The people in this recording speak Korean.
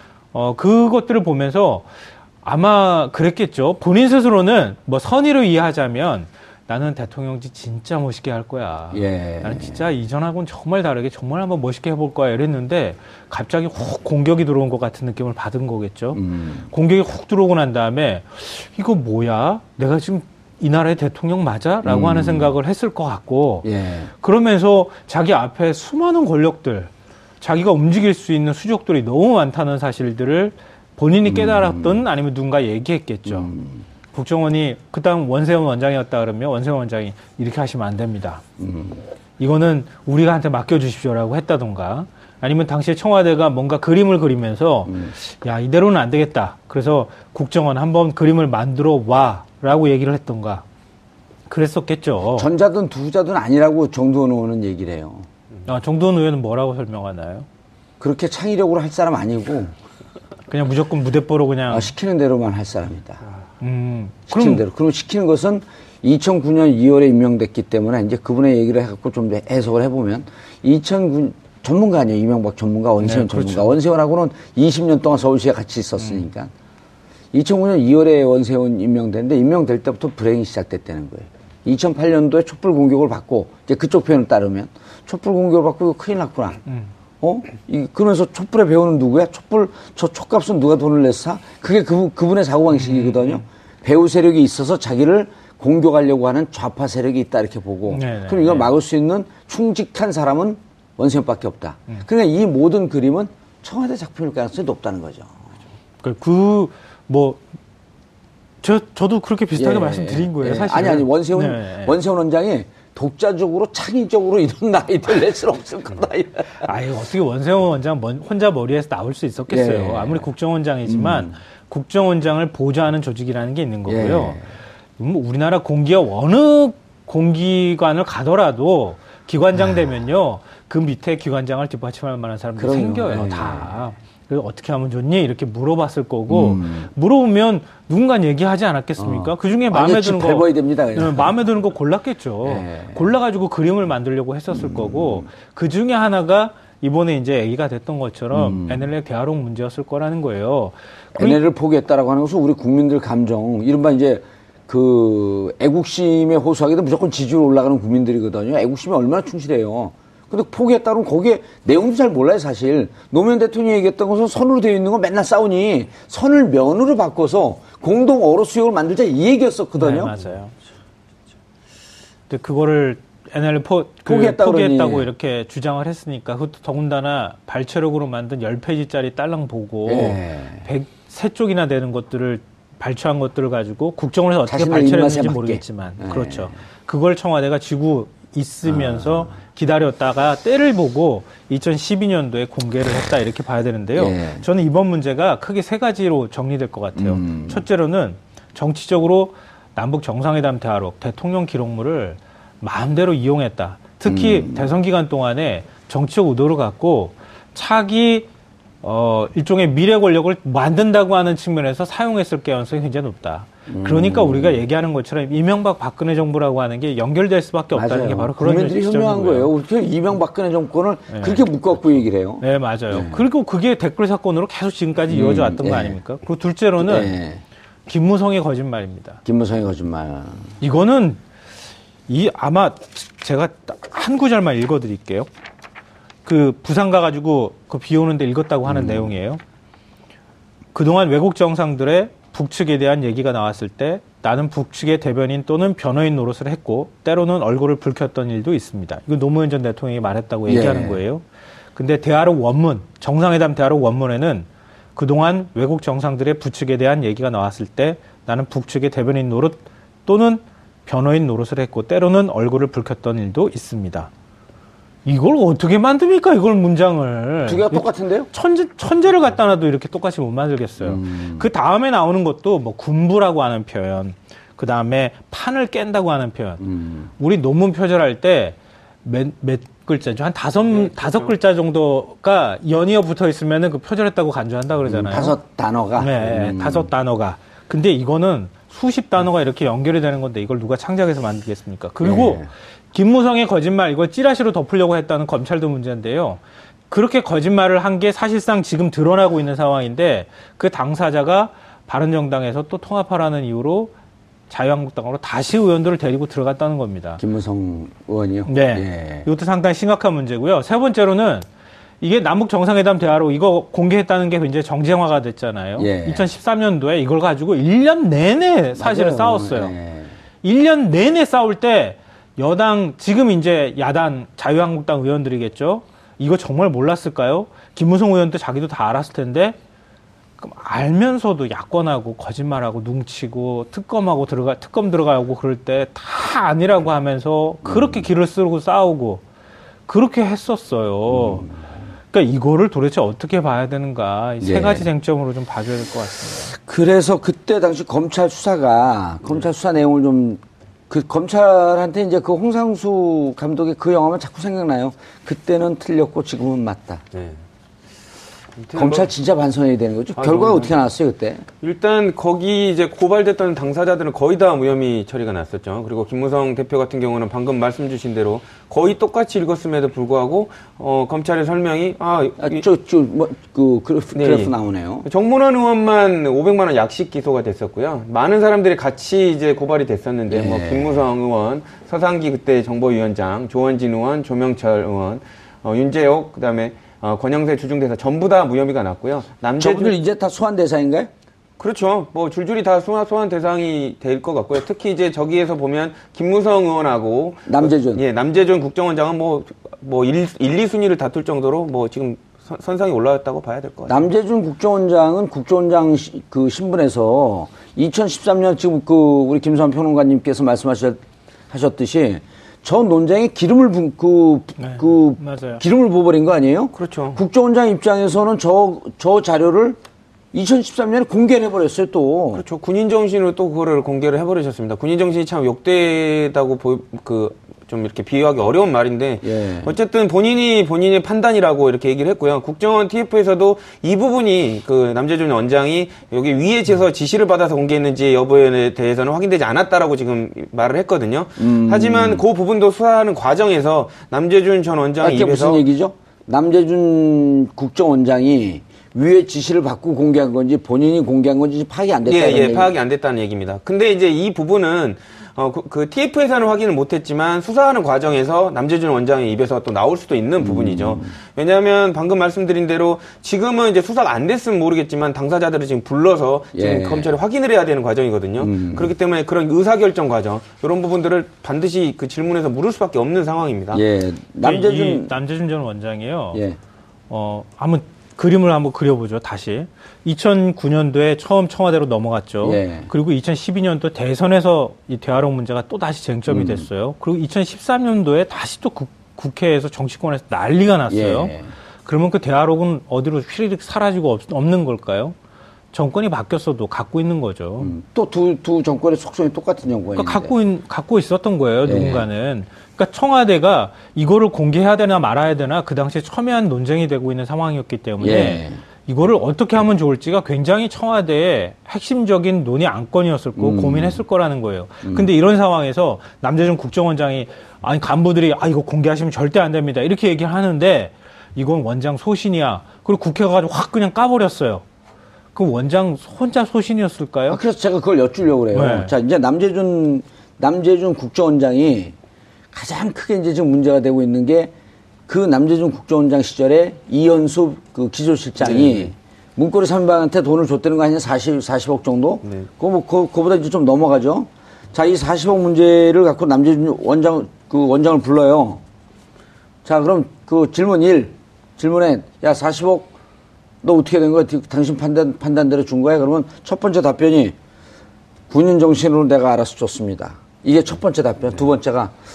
어, 그것들을 보면서 아마 그랬겠죠. 본인 스스로는 뭐 선의로 이해하자면 나는 대통령직 진짜 멋있게 할 거야. 예. 나는 진짜 이전하고는 정말 다르게 정말 한번 멋있게 해볼 거야. 이랬는데 갑자기 훅 공격이 들어온 것 같은 느낌을 받은 거겠죠. 음. 공격이 훅 들어오고 난 다음에 이거 뭐야? 내가 지금 이 나라의 대통령 맞아? 라고 음. 하는 생각을 했을 것 같고 예. 그러면서 자기 앞에 수많은 권력들, 자기가 움직일 수 있는 수족들이 너무 많다는 사실들을 본인이 깨달았던 아니면 누군가 얘기했겠죠. 음. 국정원이 그다음 원세훈 원장이었다 그러면 원세훈 원장이 이렇게 하시면 안 됩니다. 음. 이거는 우리가 한테 맡겨주십시오라고 했다던가 아니면 당시에 청와대가 뭔가 그림을 그리면서 음. 야 이대로는 안 되겠다. 그래서 국정원 한번 그림을 만들어 와라고 얘기를 했던가 그랬었겠죠. 전자든 두자든 아니라고 정두원 의원은 얘기를 해요. 아, 정도원 의원은 뭐라고 설명하나요? 그렇게 창의력으로 할 사람 아니고 그냥 무조건 무대뽀로 그냥 아, 시키는 대로만 할 사람이다. 음 시키는 그럼 대로. 그럼 시키는 것은 2009년 2월에 임명됐기 때문에 이제 그분의 얘기를 해갖고 좀 해석을 해보면 2009 전문가 아니에요. 이명박 전문가, 원세훈 네, 그렇죠. 전문가. 원세훈하고는 20년 동안 서울시에 같이 있었으니까. 음. 2009년 2월에 원세훈 임명됐는데 임명될 때부터 불행이 시작됐다는 거예요. 2008년도에 촛불 공격을 받고 이제 그쪽 표현을 따르면 촛불 공격을 받고 큰일 났구나. 음. 어? 이, 그러면서 촛불의 배우는 누구야? 촛불, 저 촛값은 누가 돈을 냈어? 그게 그, 그분의 사고방식이거든요. 음. 배우 세력이 있어서 자기를 공격하려고 하는 좌파 세력이 있다 이렇게 보고. 네네, 네, 그럼 이걸 네. 막을 수 있는 충직한 사람은 원세훈밖에 없다. 음. 그러니까 이 모든 그림은 청와대 작품일 가능성이 높다는 거죠. 그, 그 뭐, 저, 저도 그렇게 비슷하게 예, 말씀드린 거예요, 예. 사실. 아니, 아니, 원세훈, 네. 원세훈 원장이 독자적으로 창의적으로 이런 나이들 낼 수는 없을 거다. 아유, 어떻게 원세훈 원장 혼자 머리에서 나올 수 있었겠어요. 예. 아무리 국정원장이지만 음. 국정원장을 보좌하는 조직이라는 게 있는 거고요. 예. 음, 우리나라 공기업 어느 공기관을 가더라도 기관장 아. 되면요. 그 밑에 기관장을 뒷받침할 만한 사람들이 그럼요. 생겨요, 예. 다. 그 어떻게 하면 좋니? 이렇게 물어봤을 거고 음. 물어보면 누군가 얘기하지 않았겠습니까? 어. 그 중에 마음에 드는 거 됩니다, 네, 마음에 드는 거 골랐겠죠. 네. 골라가지고 그림을 만들려고 했었을 음. 거고 그 중에 하나가 이번에 이제 얘기가 됐던 것처럼 음. NLL 대화록 문제였을 거라는 거예요. 얘네를 포기했다라고 하는 것은 우리 국민들 감정, 이른바 이제 그 애국심에 호소하기도 무조건 지지율 올라가는 국민들이거든요. 애국심이 얼마나 충실해요. 근데 포기했다면 거기에 내용도 잘 몰라요, 사실. 노무현 대통령이 얘기했던 것은 선으로 되어 있는 건 맨날 싸우니 선을 면으로 바꿔서 공동 어로 수역을 만들자 이 얘기였었거든요. 네, 맞아요. 근데 그거를 NL 포, 그 포기했다 포기했다고 그러니. 이렇게 주장을 했으니까 그것도 더군다나 발체력으로 만든 열페이지짜리 딸랑 보고 예. 100 세 쪽이나 되는 것들을 발췌한 것들을 가지고 국정원에서 어떻게 발췌했는지 모르겠지만 맞게. 그렇죠. 그걸 청와대가 지구 있으면서 아. 기다렸다가 때를 보고 2012년도에 공개를 했다 이렇게 봐야 되는데요. 예. 저는 이번 문제가 크게 세 가지로 정리될 것 같아요. 음. 첫째로는 정치적으로 남북 정상회담 대화록 대통령 기록물을 마음대로 이용했다. 특히 음. 대선 기간 동안에 정치적 의도를 갖고 차기 어 일종의 미래 권력을 만든다고 하는 측면에서 사용했을 가능성이 굉장히 높다. 그러니까 음. 우리가 얘기하는 것처럼 이명박 박근혜 정부라고 하는 게 연결될 수밖에 없다는 맞아요. 게 바로 그런 국민들이 현명한 거예요. 어떻게 이명박 근혜 정권을 네. 그렇게 묶어갖고 얘기를 해요? 네, 맞아요. 네. 그리고 그게 댓글 사건으로 계속 지금까지 음, 이어져 왔던 네. 거 아닙니까? 그리고 둘째로는 네. 김무성의 거짓말입니다. 김무성의 거짓말. 이거는 이 아마 제가 한 구절만 읽어드릴게요. 그 부산 가가지고 그 비 오는데 읽었다고 하는 음. 내용이에요. 그동안 외국 정상들의 북측에 대한 얘기가 나왔을 때 나는 북측의 대변인 또는 변호인 노릇을 했고 때로는 얼굴을 붉혔던 일도 있습니다. 이거 노무현 전 대통령이 말했다고 얘기하는 예. 거예요. 근데 대화록 원문, 정상회담 대화록 원문에는 그동안 외국 정상들의 북측에 대한 얘기가 나왔을 때 나는 북측의 대변인 노릇 또는 변호인 노릇을 했고 때로는 얼굴을 붉혔던 일도 있습니다. 이걸 어떻게 만듭니까? 이걸 문장을. 두 개가 똑같은데요? 천재, 천재를 갖다 놔도 이렇게 똑같이 못 만들겠어요. 음. 그 다음에 나오는 것도 뭐 군부라고 하는 표현, 그 다음에 판을 깬다고 하는 표현. 음. 우리 논문 표절할 때 몇, 몇 글자죠? 한 다섯, 네, 다섯 글자 정도가 연이어 붙어 있으면은 그 표절했다고 간주한다 그러잖아요. 음, 다섯 단어가? 네, 음. 다섯 단어가. 근데 이거는 수십 단어가 이렇게 연결이 되는 건데 이걸 누가 창작해서 만들겠습니까? 그리고 네. 김무성의 거짓말 이거 찌라시로 덮으려고 했다는 검찰도 문제인데요. 그렇게 거짓말을 한 게 사실상 지금 드러나고 있는 상황인데 그 당사자가 바른정당에서 또 통합하라는 이유로 자유한국당으로 다시 의원들을 데리고 들어갔다는 겁니다. 김무성 의원이요? 네. 예. 이것도 상당히 심각한 문제고요. 세 번째로는 이게 남북 정상회담 대화로 이거 공개했다는 게 굉장히 정쟁화가 됐잖아요. 예. 2013년도에 이걸 가지고 1년 내내 사실은 맞아요. 싸웠어요. 예. 1년 내내 싸울 때 여당 지금 이제 야당 자유한국당 의원들이겠죠. 이거 정말 몰랐을까요? 김무성 의원도 자기도 다 알았을 텐데 그럼 알면서도 야권하고 거짓말하고 뭉치고 특검하고 들어가 특검 들어가고 그럴 때 다 아니라고 하면서 그렇게 음. 길을 쓰고 싸우고 그렇게 했었어요. 음. 그러니까 이거를 도대체 어떻게 봐야 되는가 세 예. 가지 쟁점으로 좀 봐줘야 될 것 같습니다. 그래서 그때 당시 검찰 수사가 검찰 수사 내용을 좀 그 검찰한테 이제 그 홍상수 감독의 그 영화만 자꾸 생각나요. 그때는 틀렸고 지금은 맞다. 네. 검찰 진짜 반성해야 되는 거죠. 아, 결과가. 어떻게 나왔어요 그때? 일단 거기 이제 고발됐던 당사자들은 거의 다 무혐의 처리가 났었죠. 그리고 김무성 대표 같은 경우는 방금 말씀 주신 대로 거의 똑같이 읽었음에도 불구하고 어, 검찰의 설명이 아저저뭐그 그래프, 네. 그래프 나오네요. 정문원 의원만 500만 원 약식 기소가 됐었고요. 많은 사람들이 같이 이제 고발이 됐었는데 뭐 예. 뭐 김무성 의원, 서상기 그때 정보위원장, 조원진 의원, 조명철 의원, 어, 윤재옥 그다음에 어, 권영세 주중대사 전부 다 무혐의가 났고요. 남재준 저분들 이제 다 소환 대상인가요? 그렇죠. 뭐 줄줄이 다 소환, 소환 대상이 될 것 같고요. 특히 이제 저기에서 보면 김무성 의원하고 남재준, 예, 남재준 국정원장은 뭐뭐 뭐 1, 1, 2순위를 다툴 정도로 뭐 지금 선상에 올라왔다고 봐야 될 것 같아요. 남재준 국정원장은 국정원장 시, 그 신분에서 2013년 지금 그 우리 김수환 평론가님께서 말씀하셨듯이 저 논쟁에 기름을 부, 그, 네, 그 맞아요. 기름을 부어버린 거 아니에요? 그렇죠. 국정원장 입장에서는 저, 저 자료를 2013년에 공개를 해버렸어요, 또. 그렇죠. 군인 정신으로 또 그거를 공개를 해버리셨습니다. 군인 정신이 참 욕되다고 보, 그, 좀 이렇게 비유하기 어려운 말인데 예. 어쨌든 본인이 본인의 판단이라고 이렇게 얘기를 했고요. 국정원 TF에서도 이 부분이 그 남재준 원장이 여기 위에 제서 지시를 받아서 공개했는지 여부에 대해서는 확인되지 않았다라고 지금 말을 했거든요. 음. 하지만 그 부분도 수사하는 과정에서 남재준 전 원장의 아, 입에서 무슨 얘기죠? 남재준 국정원장이 위에 지시를 받고 공개한 건지 본인이 공개한 건지 파악이 안 됐다는 예, 예, 파악이 안 됐다는 얘기입니다. 근데 이제 이 부분은 어, 그, 그 TF에서는 확인을 못했지만 수사하는 과정에서 남재준 원장의 입에서 또 나올 수도 있는 음. 부분이죠. 왜냐하면 방금 말씀드린 대로 지금은 이제 수사가 안 됐으면 모르겠지만 당사자들을 지금 불러서 지금 예. 검찰이 확인을 해야 되는 과정이거든요. 음. 그렇기 때문에 그런 의사결정 과정 이런 부분들을 반드시 그 질문에서 물을 수밖에 없는 상황입니다. 예. 남재준 남재준 전 원장이요. 예. 어, 한번 그림을 한번 그려보죠. 다시 2009년도에 처음 청와대로 넘어갔죠. 예. 그리고 2012년도 대선에서 이 대화록 문제가 또 다시 쟁점이 음. 됐어요. 그리고 2013년도에 다시 또 국, 국회에서 정치권에서 난리가 났어요. 예. 그러면 그 대화록은 어디로 휘리릭 사라지고 없, 없는 걸까요? 정권이 바뀌었어도 갖고 있는 거죠. 음. 또두 두 정권의 속성이 똑같은 정권이 그러니까 갖고 있, 갖고 있었던 거예요. 예. 누군가는. 그러니까 청와대가 이거를 공개해야 되나 말아야 되나 그 당시에 첨예한 논쟁이 되고 있는 상황이었기 때문에 예. 이거를 어떻게 하면 좋을지가 굉장히 청와대의 핵심적인 논의 안건이었을 거고 음. 고민했을 거라는 거예요. 음. 근데 이런 상황에서 남재준 국정원장이 아니 간부들이 아 이거 공개하시면 절대 안 됩니다. 이렇게 얘기를 하는데 이건 원장 소신이야. 그리고 국회가 가지고 확 그냥 까버렸어요. 그 원장 혼자 소신이었을까요? 아, 그래서 제가 그걸 여쭈려고 그래요. 네. 자, 이제 남재준 남재준 국정원장이 가장 크게 이제 지금 문제가 되고 있는 게 그 남재준 국정원장 시절에 이현수 그 기조실장이 네. 문고리 선배한테 돈을 줬다는 거 아니냐 40, 40억 정도? 네. 그거 뭐, 그, 그보다 이제 좀 넘어가죠. 자, 이 40억 문제를 갖고 남재준 원장, 그 원장을 불러요. 자, 그럼 그 질문 1. 질문에, 야, 40억 너 어떻게 된 거야? 당신 판단, 판단대로 준 거야? 그러면 첫 번째 답변이 군인 정신으로 내가 알아서 줬습니다. 이게 첫 번째 답변. 두 번째가